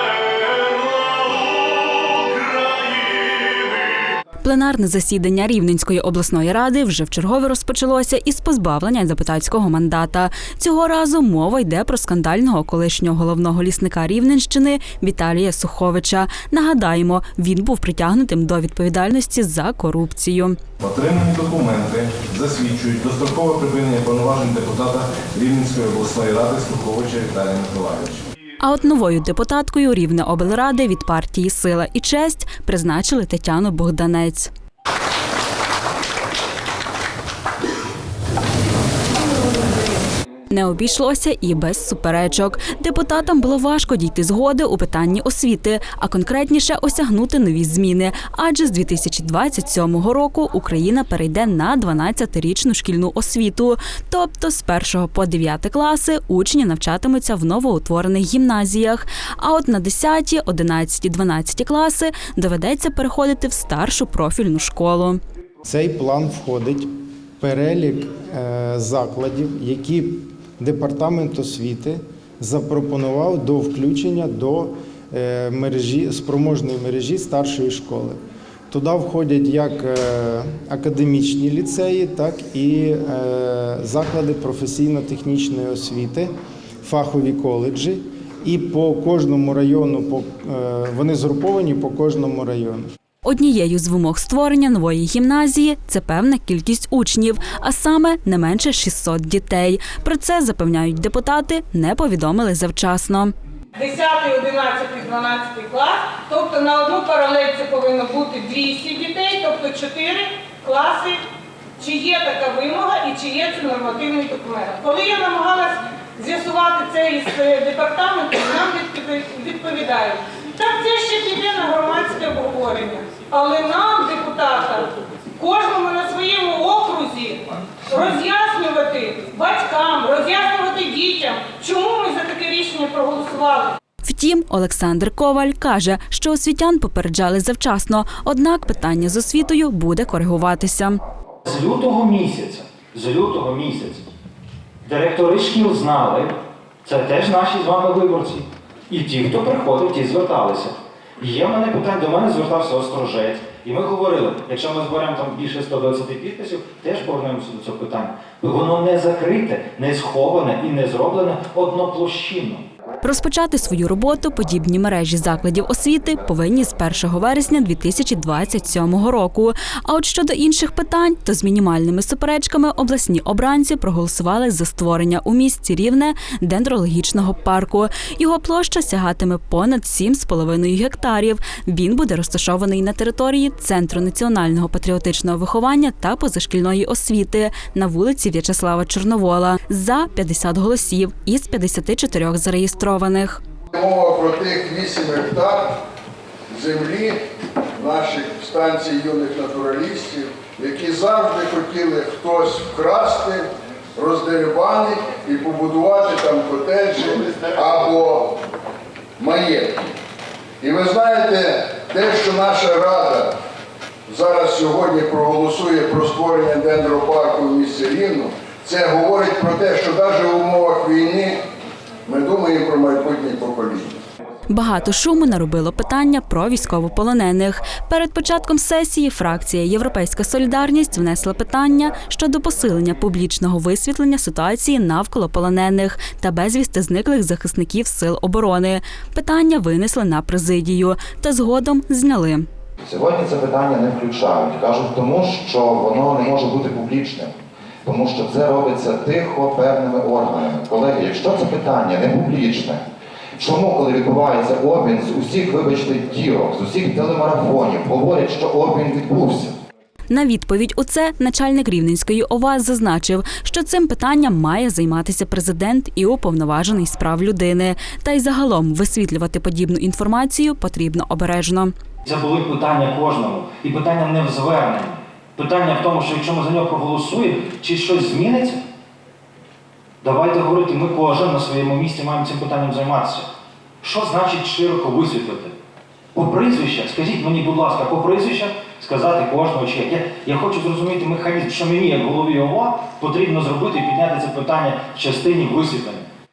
Пленарне засідання Рівненської обласної ради вже вчергове розпочалося із позбавлення депутатського мандата. Цього разу мова йде про скандального колишнього головного лісника Рівненщини Віталія Суховича. Нагадаємо, він був притягнутим до відповідальності за корупцію. Отримані документи засвідчують дострокове припинення повноважень депутата Рівненської обласної ради Слуховича Віталія Миколаївича. А от новою депутаткою Рівне облради від партії Сила і честь призначили Тетяну Богданець. Не обійшлося і без суперечок. Депутатам було важко дійти згоди у питанні освіти, а конкретніше осягнути нові зміни. Адже з 2027 року Україна перейде на 12-річну шкільну освіту. Тобто з 1 по 9 класи учні навчатимуться в новоутворених гімназіях. А от на 10, 11, 12 класи доведеться переходити в старшу профільну школу. Цей план входить перелік е, закладів, які департамент освіти запропонував до включення до е, мережі спроможної мережі старшої школи. Туди входять як е, академічні ліцеї, так і е, заклади професійно-технічної освіти, фахові коледжі. І по кожному району вони згруповані по кожному району. Однією з вимог створення нової гімназії це певна кількість учнів, а саме не менше 600 дітей. Про це запевняють депутати, не повідомили завчасно. 10, 11, 12 клас, тобто на одну паралель це повинно бути 200 дітей, тобто 4 класи. Чи є така вимога і чи є це нормативний документ? Коли я намагалась з'ясувати це із е, департаменту, нам відповідають, так це ще піде на громадське обговорення. Але нам, депутатам, кожному на своєму окрузі роз'яснювати батькам, роз'яснювати дітям, чому ми за таке рішення проголосували. Втім, Олександр Коваль каже, що освітян попереджали завчасно, однак питання з освітою буде коригуватися. З лютого місяця, з лютого місяця, директори шкіл знали, це теж наші з вами виборці. І ті, хто приходив, ті зверталися. Є в мене питання, до мене звертався Острожець. І ми говорили, якщо ми зберемо там більше 120 підписів, теж повернемося до цього питання. Воно не закрите, не сховане і не зроблене одноплощинно. Розпочати свою роботу подібні мережі закладів освіти повинні з 1 вересня 2027 року. А от щодо інших питань, то з мінімальними суперечками обласні обранці проголосували за створення у місті Рівне дендрологічного парку. Його площа сягатиме понад 7,5 гектарів. Він буде розташований на території Центру національного патріотичного виховання та позашкільної освіти на вулиці В'ячеслава Чорновола за 50 голосів із 54 зареєстрованих. Мова про тих 8 гектар землі наших станцій юних натуралістів, які завжди хотіли хтось вкрасти, роздерибанити і побудувати там котеджі або маєтки. І ви знаєте, те, що наша рада зараз сьогодні проголосує про створення дендропарку в місті Рівно, це говорить про те, що навіть в умовах війни ми думаємо про майбутнє покоління. Багато шуму наробило питання про військовополонених. Перед початком сесії фракція Європейська Солідарність внесла питання щодо посилення публічного висвітлення ситуації навколо полонених та безвісти зниклих захисників сил оборони. Питання винесли на президію та згодом зняли. Сьогодні це питання не включають. Кажуть тому, що воно не може бути публічним, тому що це робиться тихо певними органами. Колеги, якщо це питання не публічне, чому, коли відбувається обмін з усіх, вибачте, дірок, з усіх телемарафонів, говорять, що обмін відбувся? На відповідь у це начальник Рівненської ОВА зазначив, що цим питанням має займатися президент і уповноважений з прав людини. Та й загалом висвітлювати подібну інформацію потрібно обережно. Це були питання кожному. І питання не в зверненні. Питання в тому, що якщо ми за нього проголосуємо, чи щось зміниться, давайте говорити, ми кожен на своєму місці маємо цим питанням займатися. Що значить широко висвітлити? По прізвищах, скажіть мені, будь ласка, по прізвищах сказати кожного чи як. Я, я хочу зрозуміти механізм, що мені, як голові ОВА, потрібно зробити і підняти це питання в частині висвітлення.